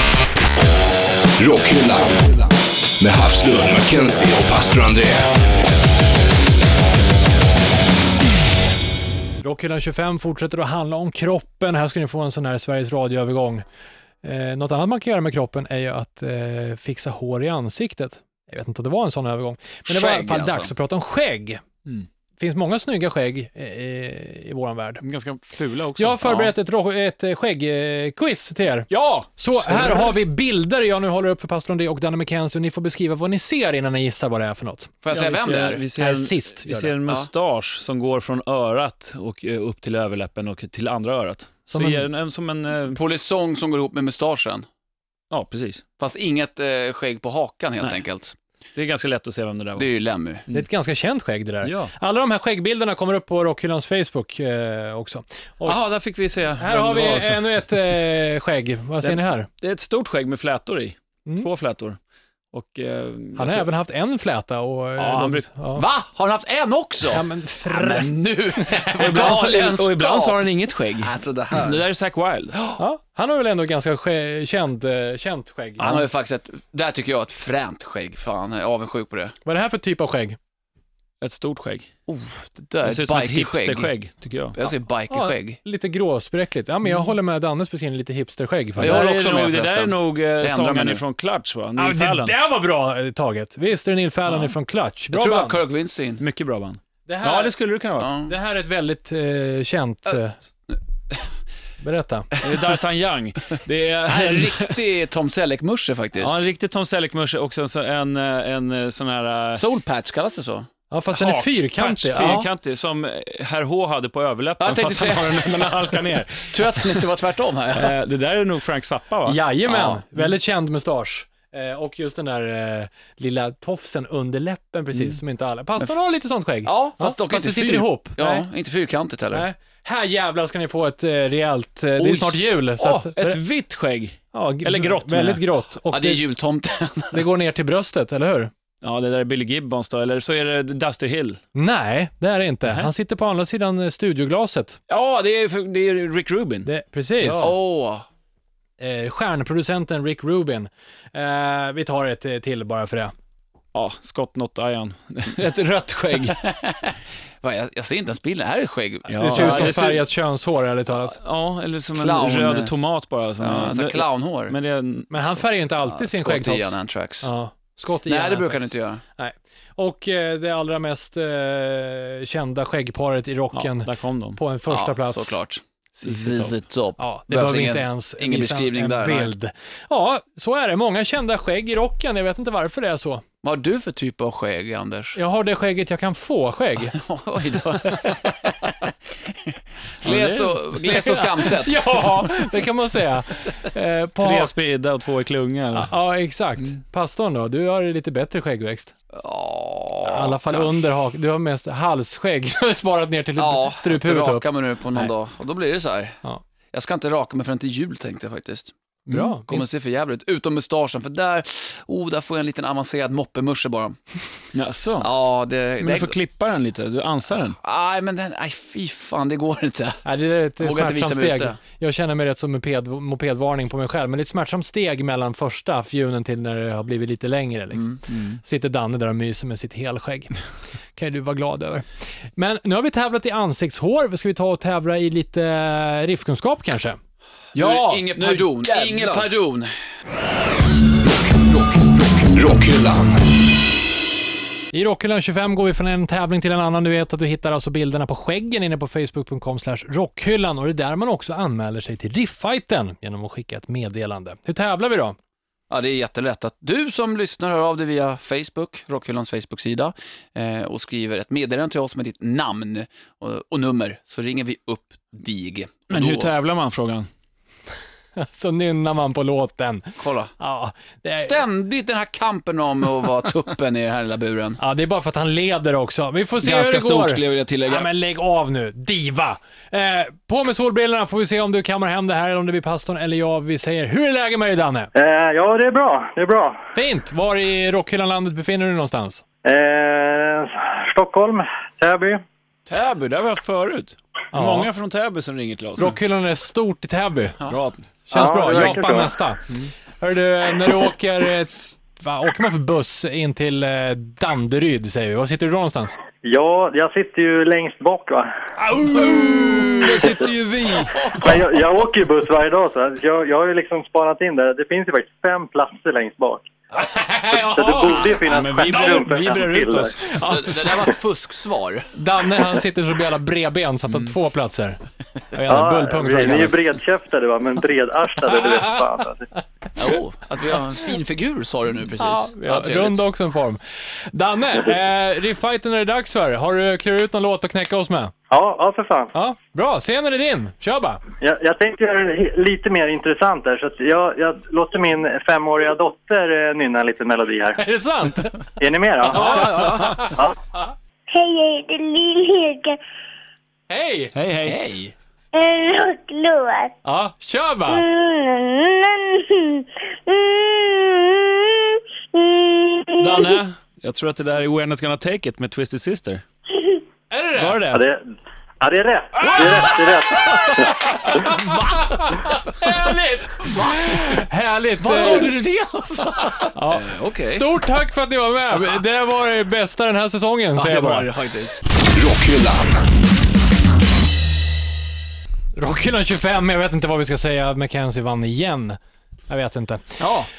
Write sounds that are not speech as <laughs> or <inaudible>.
Rockhyllan. Med Havslund, Mackenzie och pastor André. Rockhyllan 25 fortsätter att handla om kroppen. Här ska ni få en sån här Sveriges Radio-övergång. Eh, något annat man kan göra med kroppen är ju att eh, fixa hår i ansiktet. Jag vet inte om det var en sån övergång. Men det var i alla Skägg, fall alltså. dags att prata om skägg. Mm. Det finns många snygga skägg eh, i, i våran värld. Ganska fula också. Jag har förberett ett, ro- ett eh, skäggquiz till er. Ja! Så här har vi bilder jag nu håller upp för pastor André och Danne McKenzie och ni får beskriva vad ni ser innan ni gissar vad det är för något. Får jag säga vi Alltså, vem det ser- är? Vi ser Här en, sist vi gör ser det. en mustasch som går från örat och eh, upp till överläppen och till andra örat. Som så en- ger den en, som en... eh, Polisong som går ihop med mustaschen. Ja, precis. Fast inget eh, skägg på hakan helt enkelt. Det är ganska lätt att se vem det där var. Det är ju Lemmy. Det är ett ganska känt skägg det där. Ja. Alla de här skäggbilderna kommer upp på Rockhyllans Facebook eh, också. Och Jaha, där fick vi se Här vem har det var vi <laughs> också. ännu ett eh, skägg. Vad ser Den- ni här? Det är ett stort skägg med flätor i. Mm. Två flätor. Och, eh, jag Han har tror- även haft en fläta och... eh, Ja, han låt- bruk- ja. Va? Har han haft en också? Ja, men frä... Men nu! <laughs> och ibland, så, Galenskap. och ibland så har han inget skägg. Alltså det här. Det där är Zack <gasps> Wilde. ja, han har väl ändå ganska skä... känd, eh, känt skägg? Han har ju faktiskt ett, där tycker jag ett fränt skägg. Fan, jag är avundsjuk på det. Vad är det här för typ av skägg? Ett stort skägg. Oh, det där Det ser ut som är ett bikerskägg. hipsterskägg, tycker jag. Jag säger bikerskägg. Lite gråspräckligt. Ja, men jag Mm. håller med Dannes beskrivning, lite hipsterskägg Jag faktiskt. har Det där är också nog, med Det där är förresten. nog eh, ändrar mig sångaren nu. ifrån Clutch, va? Ja, Neil det Fallon. där var bra eh, taget. Visst är det Neil Fallon Ja. ifrån Clutch? Bra Jag tror det var band. Kirk Vincent. Mycket bra band. det, här, Ja, det skulle det kunna vara. Ja. det här är ett väldigt eh, känt... <laughs> Eh... Berätta. Det är D'Artagnan Young. Det är... <laughs> Det här är en riktig Tom Selleck-musche faktiskt. Ja, en riktig Tom Selleck-musche också. En, så- en, eh, en eh, sån här... eh, Soul Patch kallas det så? Ja, fast den är hak- fyrkantig. patch, Ja. Fyrkantig, som eh, herr H hade på Ja, överläppen, jag tänkte fast han har säga- den när han halkar ner. Tror att det inte var <laughs> tvärtom här. Eh, det där är nog Frank Zappa, va? Jajamän, Ja. väldigt känd mustasch. Eh, och just den där eh, lilla tofsen under läppen precis, som inte alla... Pastorn har lite sånt skägg. Ja, fast dock det inte sitter fyr- ihop. Nej. Ja, inte fyrkantigt heller. Nej. Här jävlar ska ni få ett eh, rejält... Eh, det är Oj. snart jul. Så Åh, att, ett vitt skägg. ja, g- eller grått, menar Väldigt jag. grått. Och Ja, det är det, <laughs> jultomten. det går ner till bröstet, eller hur? Ja, det där är Billy Gibbons då, eller så är det Dusty Hill. Nej, det är det inte. Han sitter på andra sidan eh, studioglaset. Ja, det är, det är Rick Rubin. Det, precis. Åh, Eh, stjärnproducenten Rick Rubin. Eh, vi tar ett eh, till bara för det. Ja, Scott Not Iron. ett rött <laughs> skägg. Vad, jag, jag ser inte ens bilden. Här är skägg. Ja, Det ser Ja, ut som det ser- färgat könshår, ärligt talat. Ja, eller som Clown. en röd tomat bara. Som en- alltså clownhår. Men det är en... Men han färgar ju inte alltid sin Skott i skäggtofs. Ian Antrax. Ja, skott i Nej, det hjärnan, brukar han faktiskt. inte göra. Och eh, det allra mest eh, kända skäggparet i Ja, rocken där kom de. på en första ja, plats. såklart. ZZ Top. ZZ Top. Ja, det behöver Behövs vi ingen- inte ens ingen visa beskrivning en där, nej. bild. Ja, så är det. Många kända skägg i rocken. Jag vet inte varför det är så. Vad har du för typ av skägg, Anders? Jag har det skägget jag kan få <laughs> skägg. Oj <laughs> då. glest, och, glest och <laughs> skamset. ja, det kan man säga. Eh, på Tre hak- spridda och två i klungan. Ja, exakt. Mm. Pastorn då, du har lite bättre skäggväxt. Ja, I alla fall kanske. under hak. Du har mest halsskägg <laughs> som är sparat ner till Ja, jag struphuvudet inte upp. raka mig nu på någon Nej. dag. Och då blir det så här. Ja. Jag ska inte raka mig förrän till jul tänkte jag faktiskt. Mm. Bra. Kommer se för jävligt ut. Utom mustaschen, för där, oh, där får jag en liten avancerad moppemusche bara. Jaså? Ja, det... Men det du får klippa den lite, du ansar den. Nej, men den, nej, fy fan, det går inte. Nej, det är ett Vågar inte visa smärtsamt mig steg. ute. Jag känner mig rätt som moped, mopedvarning på mig själv, men det är ett smärtsamt steg mellan första fjunen till när det har blivit lite längre. Liksom. Mm, Sitter Danne där och myser med sitt helskägg. <laughs> kan ju du vara glad över. Men nu har vi tävlat i ansiktshår. Ska vi ta och tävla i lite eh, riffkunskap kanske? Nu, inget pardon, inget pardon. Rockhyllan. I Rockhyllan 25 går vi från en tävling till en annan. Du vet att du hittar alltså bilderna på skäggen inne på facebook.com slash rockhyllan och det är där man också anmäler sig till rifffighten genom att skicka ett meddelande. Hur tävlar vi då? <laughs> Ja, det är jättelätt att du som lyssnar hör av dig via Facebook, Rockhyllans Facebook-sida eh, och skriver ett meddelande till oss med ditt namn och, och nummer, så ringer vi upp dig. Men Och hur då- tävlar man frågan? Så nynnar man på låten. Kolla. Ja, det är... Ständigt den här kampen om att <laughs> vara tuppen i den här lilla buren. Ja, det är bara för att han leder också. Vi får se hur Ganska det går. stort skulle jag vilja tillägga. Ja, men lägg av nu, diva. Eh, på med solbrillorna får vi se om du kammar hem det här eller om det blir pastorn eller jag. Vi säger, hur är läget med dig Danne? Eh, ja, det är bra. Det är bra. Fint! Var i Rockhyllan-landet befinner du dig någonstans? Eh, Stockholm, Täby. Täby, det har vi haft förut. Det är Ja. Många från Täby som ringer till oss. Rockhyllan är stort i Täby. Bra. Känns Ja, bra. det verkar Japan så. nästa. Hör du, när du åker... eh, Va, åker man för buss in till eh, Danderyd säger vi? Var sitter du då någonstans? Ja, jag sitter ju längst bak va. Där sitter ju vi. Men jag, jag åker ju buss varje dag så att jag, jag har ju liksom spanat in där. Det finns ju faktiskt fem platser längst bak. Så Ah. att det borde ju Ja, finnas men vi, stjärtrum för brer, vi fem brer ut till oss. där. Det, det där var ett fusksvar. Danne han sitter så jävla bredben så att han Mm. har två platser. Och jävla Ja, bullpung vi, tror jag det ni är ju kallas. bredarkäftade va, men bredarslade det vet fan. alltså. Jo, att vi har en fin figur sa du nu precis. Ja, Ja, trevligt. rund också en form. Danne, eh, rifffighten är det dags för. Har du klurat ut någon låt att knäcka oss med? Ja, ja för fan. Ja, bra. Scenen är din. Kör bara. Jag, jag tänkte göra det he- lite mer intressant där så att jag, jag låter min femåriga dotter eh, nynna en liten melodi här. Är det sant? Är ni med då? Hej, jag heter Lill-Erik. Hej! Hej, hej. Hej! En rocklåt. Mm, Ja, kör bara. mm, Danne, jag tror att det där är When It's Gonna Take It med Twisted Sister. Är det det? Var det Ja, det? det, ja, det är rätt. Det är rätt, det är rätt. Härligt! Härligt! Eh, du det alltså? Ja. Eh, Okej. Stort tack för att ni var med. Det var det bästa den här säsongen, säger Det jag var bara. det faktiskt. Rockhyllan. Rockhyllan 25, jag vet inte vad vi ska säga. Mackenzie vann igen. Jag vet inte. Ja,